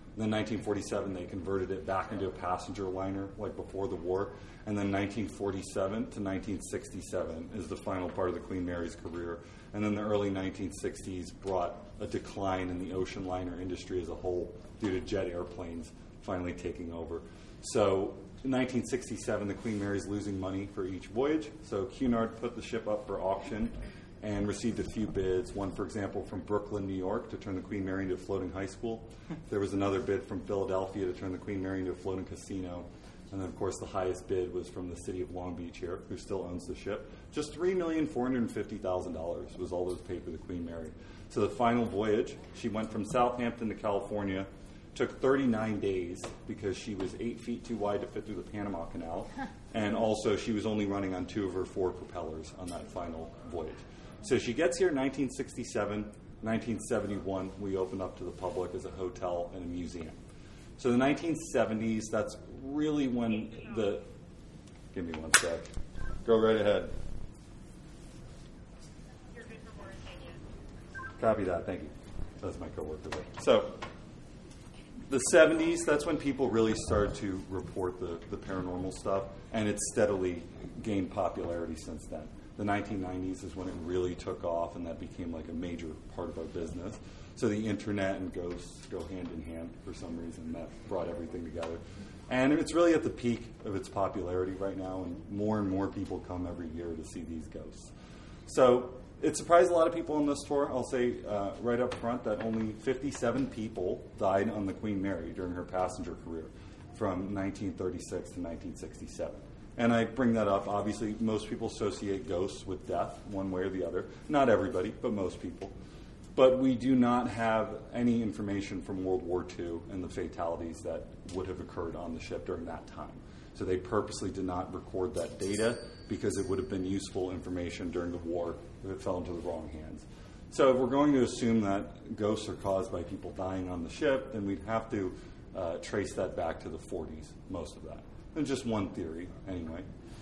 Then 1947, they converted it back into a passenger liner like before the war. And then 1947 to 1967 is the final part of the Queen Mary's career. And then the early 1960s brought a decline in the ocean liner industry as a whole due to jet airplanes finally taking over. So in 1967, the Queen Mary's losing money for each voyage. So Cunard put the ship up for auction and received a few bids. One, for example, from Brooklyn, New York, to turn the Queen Mary into a floating high school. There was another bid from Philadelphia to turn the Queen Mary into a floating casino. And then, of course, the highest bid was from the city of Long Beach here, who still owns the ship. Just $3,450,000 was all that was paid for the Queen Mary. So the final voyage, she went from Southampton to California took 39 days because she was eight feet too wide to fit through the Panama Canal, and also she was only running on two of her four propellers on that final voyage. So she gets here in 1967, 1971. We open up to the public as a hotel and a museum. So the 1970s, that's really when the. Give me one sec. Go right ahead. Copy that. Thank you. That's my coworker. there. So the 70s, that's when people really started to report the, the paranormal stuff, and it's steadily gained popularity since then. The 1990s is when it really took off, and that became like a major part of our business. So the internet and ghosts go hand in hand for some reason, and that brought everything together. And it's really at the peak of its popularity right now, and more and more people come every year to see these ghosts. So it surprised a lot of people on this tour. I'll say uh, right up front that only 57 people died on the Queen Mary during her passenger career from 1936 to 1967. And I bring that up. Obviously, most people associate ghosts with death, one way or the other. Not everybody, but most people. But we do not have any information from World War II and the fatalities that would have occurred on the ship during that time. So they purposely did not record that data because it would have been useful information during the war if it fell into the wrong hands. So if we're going to assume that ghosts are caused by people dying on the ship, then we'd have to uh, trace that back to the 40s, most of that. And just one theory, anyway.